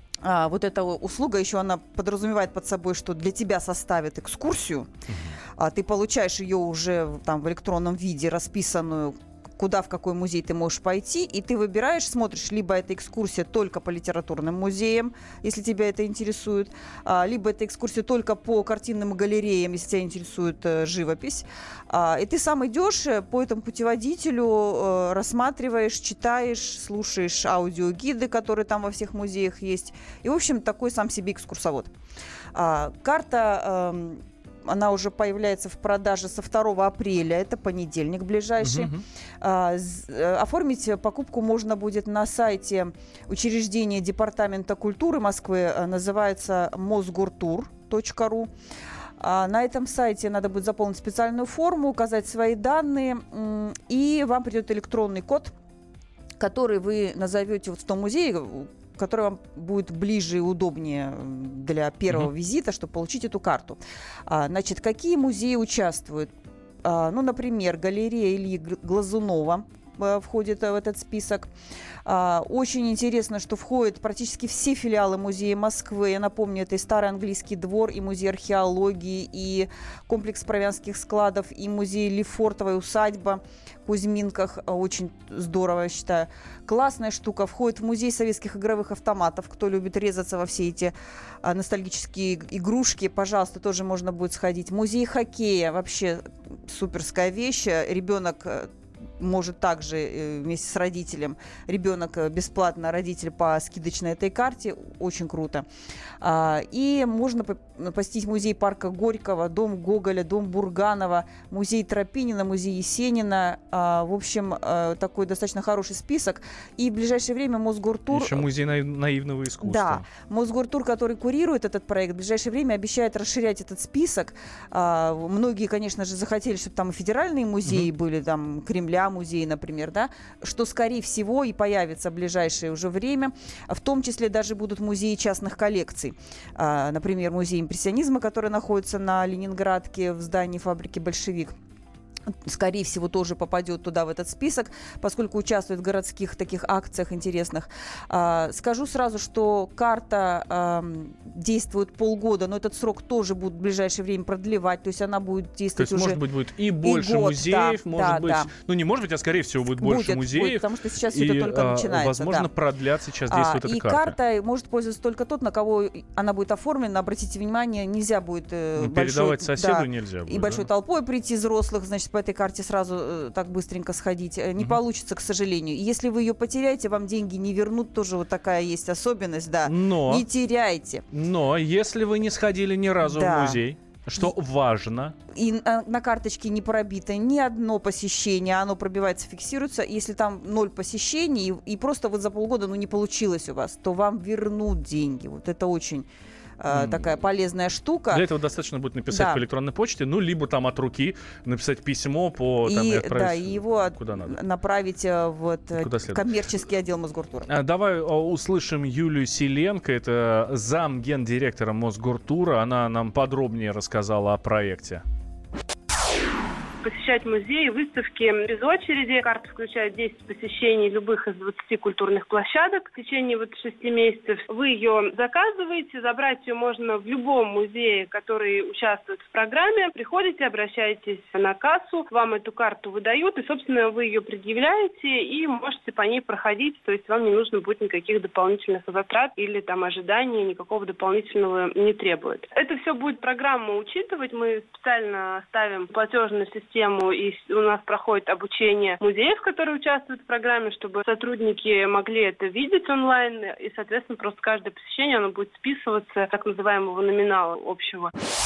А, вот эта услуга еще она подразумевает под собой, что для тебя составят экскурсию, а ты получаешь ее уже там в электронном виде расписанную куда, в какой музей ты можешь пойти, и ты выбираешь, смотришь, либо это экскурсия только по литературным музеям, если тебя это интересует, а, либо это экскурсия только по картинным галереям, если тебя интересует э, живопись. А, и ты сам идешь э, по этому путеводителю, э, рассматриваешь, читаешь, слушаешь аудиогиды, которые там во всех музеях есть. И, в общем, такой сам себе экскурсовод. А, карта эм, она уже появляется в продаже со 2 апреля, это понедельник ближайший. Мгм. А, э, Оформить покупку можно будет на сайте учреждения Департамента культуры Москвы, э, называется mosgurtur.ru. А На этом сайте надо будет заполнить специальную форму, указать свои данные, и вам придет электронный код, который вы назовете вот в том музее, который вам будет ближе и удобнее для первого Мгм. визита, чтобы получить эту карту. А, Значит, какие музеи участвуют? А, Ну, например, галерея Ильи Гл- Глазунова входит э, в этот список. А, Очень интересно, что входят практически все филиалы музея Москвы. Я напомню, это и Старый английский двор, и музей археологии, и комплекс провианских складов, и музей Лефортовая усадьба в Кузьминках. А, Очень здорово, я считаю. Классная штука. Входит в музей советских игровых автоматов. Кто любит резаться во все эти ностальгические иг- игрушки, пожалуйста, тоже можно будет сходить. Музей хоккея. Вообще суперская вещь. Ребенок э, может также э, вместе с родителем, ребенок э, бесплатно, родитель по скидочной этой карте, очень круто. А, И можно по- посетить музей парка Горького, дом Гоголя, дом Бурганова, музей Тропинина, музей Есенина. А, В общем, э, такой достаточно хороший список. И в ближайшее время Мосгортур... Еще музей наив- наивного искусства. Да, Мосгортур, который курирует этот проект, в ближайшее время обещает расширять этот список. А, многие, конечно же, захотели, чтобы там и федеральные музеи были, там Кремля музей, например, да, что, скорее всего, и появится в ближайшее уже время. В том числе даже будут музеи частных коллекций. А, например, музей импрессионизма, который находится на Ленинградке в здании фабрики «Большевик». Скорее всего, тоже попадет туда, в этот список, поскольку участвует в городских таких акциях интересных. А, скажу сразу, что карта а, действует полгода, но этот срок тоже будет в ближайшее время продлевать, то есть она будет То действовать есть, уже... может быть, будет и больше год, музеев, да, может да, быть, да. ну не может быть, а скорее всего будет больше будет, музеев. будет, потому что сейчас все и, это только а, начинается. возможно, да. продлят сейчас А, действует и эта карта. картой может пользоваться только тот, на кого она будет оформлена. Обратите внимание, нельзя будет э, Ну, большой- Передавать соседу да, нельзя будет. и большой да? толпой прийти взрослых, значит, по этой карте сразу э, так быстренько сходить. Э, Не Мгм. получится, к сожалению. Если вы ее потеряете, вам деньги не вернут. Тоже вот такая есть особенность, да. Но, Не теряйте. но если вы не сходили ни разу в Да. музей, что важно, И на, на карточке не пробито ни одно посещение, оно пробивается, фиксируется. Если там ноль посещений, и, и просто вот за полгода ну, не получилось у вас, то вам вернут деньги. Вот это очень э, такая полезная штука. для этого достаточно будет написать Да. по электронной почте, ну, либо там от руки написать письмо по там, и, отправить да, и его куда надо. направить э, вот, э, Куда следует. коммерческий отдел Мосгортура. А, Давай а, услышим Юлию Селенко, это зам гендиректора Мосгортура. Она нам подробнее рассказала о проекте. Посещать музеи, выставки без очереди. Карта включает 10 посещений любых из 20 культурных площадок в течение вот 6 месяцев. Вы ее заказываете, забрать ее можно в любом музее, который участвует в программе. Приходите, обращаетесь на кассу, вам эту карту выдают, и, собственно, вы ее предъявляете и можете по ней проходить, то есть вам не нужно будет никаких дополнительных затрат или там ожиданий, никакого дополнительного не требует. Это все будет программа учитывать. Мы специально ставим платежную систему, и с- у нас проходит обучение музеев, которые участвуют в программе, чтобы сотрудники могли это видеть онлайн, и, соответственно, просто каждое посещение оно будет списываться так называемого номинала общего.